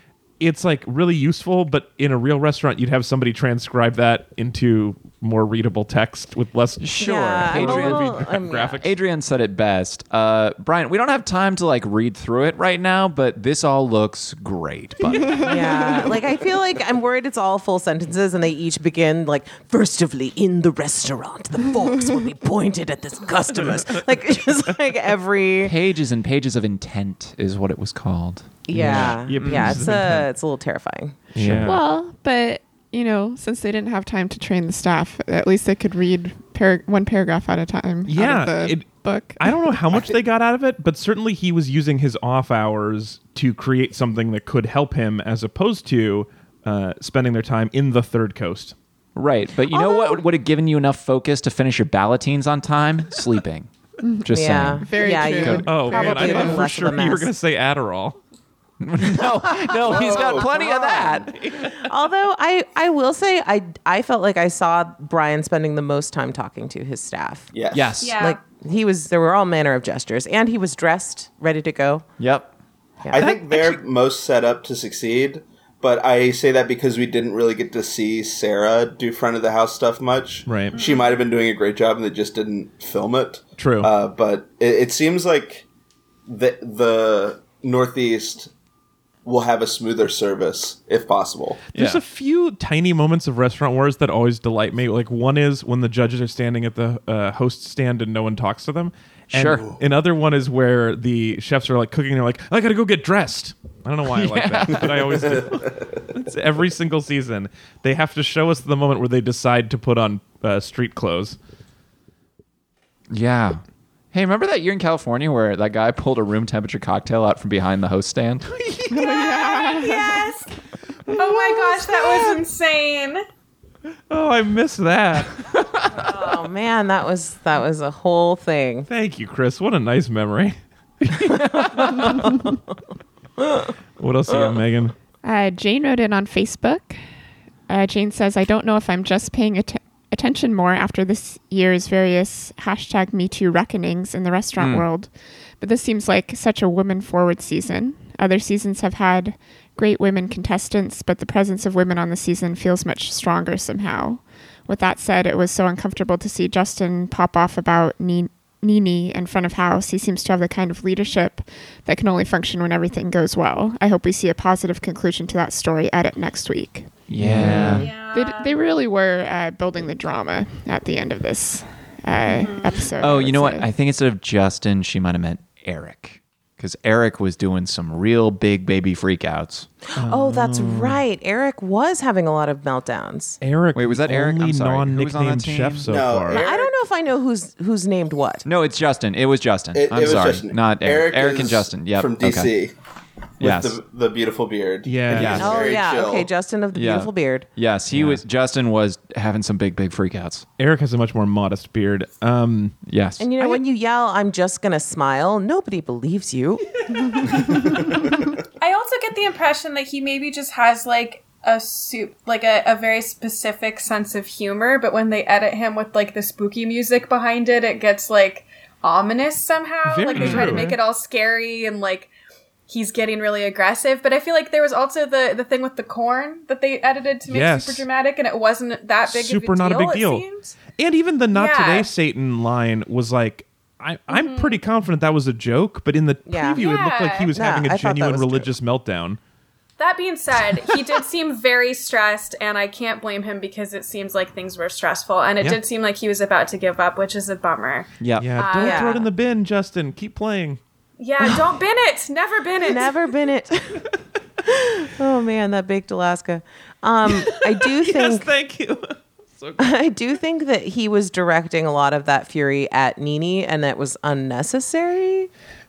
it's like really useful but in a real restaurant you'd have somebody transcribe that into more readable text with less Sure. Yeah, I'm a Adrian, little- um, yeah. graphics Adrian said it best. Uh, Brian, we don't have time to like read through it right now, but this all looks great. But um, yeah like i feel like i'm worried it's all full sentences and they each begin like furtively in the restaurant the forks will be pointed at the customers like it's just like every pages and pages of intent is what it was called. yeah Yep. yeah, it's a it's a little terrifying yeah. Well, but you know, since they didn't have time to train the staff, at least they could read par- one paragraph at a time. Yeah, out of the it- book. I don't know how much they got out of it, but certainly he was using his off hours to create something that could help him, as opposed to uh, spending their time in the Third Coast. Right. But you know what would have given you enough focus to finish your ballotines on time? Sleeping. Just yeah saying. Very yeah true. you would Oh, probably man, I have thought been for less sure of a you were mess. going to say Adderall. No, no, he's got plenty of that. although i i will say i i felt like i saw brian spending the most time talking to his staff Yes. Yes. Yeah. like he was there were all manner of gestures and he was dressed ready to go Yep. I think they're most set up to succeed, but I say that because we didn't really get to see Sarah do front of the house stuff much. Right. She might have been doing a great job, and they just didn't film it. True. Uh, but it, it seems like the the Northeast will have a smoother service if possible. There's Yeah. a few tiny moments of restaurant wars that always delight me. Like one is when the judges are standing at the uh, host stand and no one talks to them. And Sure. Another one is where the chefs are like cooking. and They're like, I gotta go get dressed. I don't know why I like that, but I always do. it's every single season they have to show us the moment where they decide to put on uh, street clothes. Yeah. Hey, remember that year in California where that guy pulled a room temperature cocktail out from behind the host stand? yes. Oh my gosh, that was insane. Oh, I miss that. oh man that was that was a whole thing Thank you, Chris. What a nice memory. what else you got, Megan? Uh, Jane wrote in on Facebook. Uh, Jane says, I don't know if I'm just paying atten- attention more after this year's various hashtag Me Too reckonings in the restaurant world, but this seems like such a women forward season. Other seasons have had great women contestants, but the presence of women on the season feels much stronger somehow. With that said, it was so uncomfortable to see Justin pop off about Ni- Nini in front of house. He seems to have the kind of leadership that can only function when everything goes well. I hope we see a positive conclusion to that story edit next week. Yeah. Yeah. They, they really were uh, building the drama at the end of this uh, episode. I Oh, would you know what? say. I think instead of Justin, she might have meant Eric. Because Eric was doing some real big baby freakouts. Oh, that's right. Eric was having a lot of meltdowns. Eric. Wait, was that the Eric? I'm Only sorry. Who was on that non-nicknamed team? chef so No, far. Eric- I don't know if I know who's who's named what. No, it's Justin. It was Justin. It, I'm it was sorry. Justin. Not Eric. Eric, and is Justin. Yep. from Okay. DC. with Yes. the, the beautiful beard. Yeah. And he was Yeah. Oh very yeah, chill. okay, Justin of the Yeah. beautiful beard. Yes, he was. Justin was having some big, big freakouts. Eric has a much more modest beard. Um, Yes, And you know, I when you yell, "I'm just gonna smile," nobody believes you. I also get the impression that he maybe just has like a soup, like a, a very specific sense of humor, but when they edit him with like the spooky music behind it, it gets like ominous somehow. Very like they try to true. make it all scary and like he's getting really aggressive. But I feel like there was also the the thing with the corn that they edited to make Yes. super dramatic, and it wasn't that big. super of a not deal, a big it deal. seems. And even the "Not Yeah. Today, Satan" line was like, I, I'm pretty confident that was a joke, but in the Mm-hmm. Yeah. preview, it looked like he was Yeah. having Yeah, a I thought that genuine was true. religious meltdown. That being said, he did seem very stressed, and I can't blame him because it seems like things were stressful, and it Yeah. did seem like he was about to give up, which is a bummer. yeah, Yeah, don't Uh, yeah. throw it in the bin, Justin. Keep playing. Yeah, don't bin it. Never bin it. Never been it. oh man, that baked Alaska. Um, I do think Thank you. I do think that he was directing a lot of that fury at Nini, and that was unnecessary.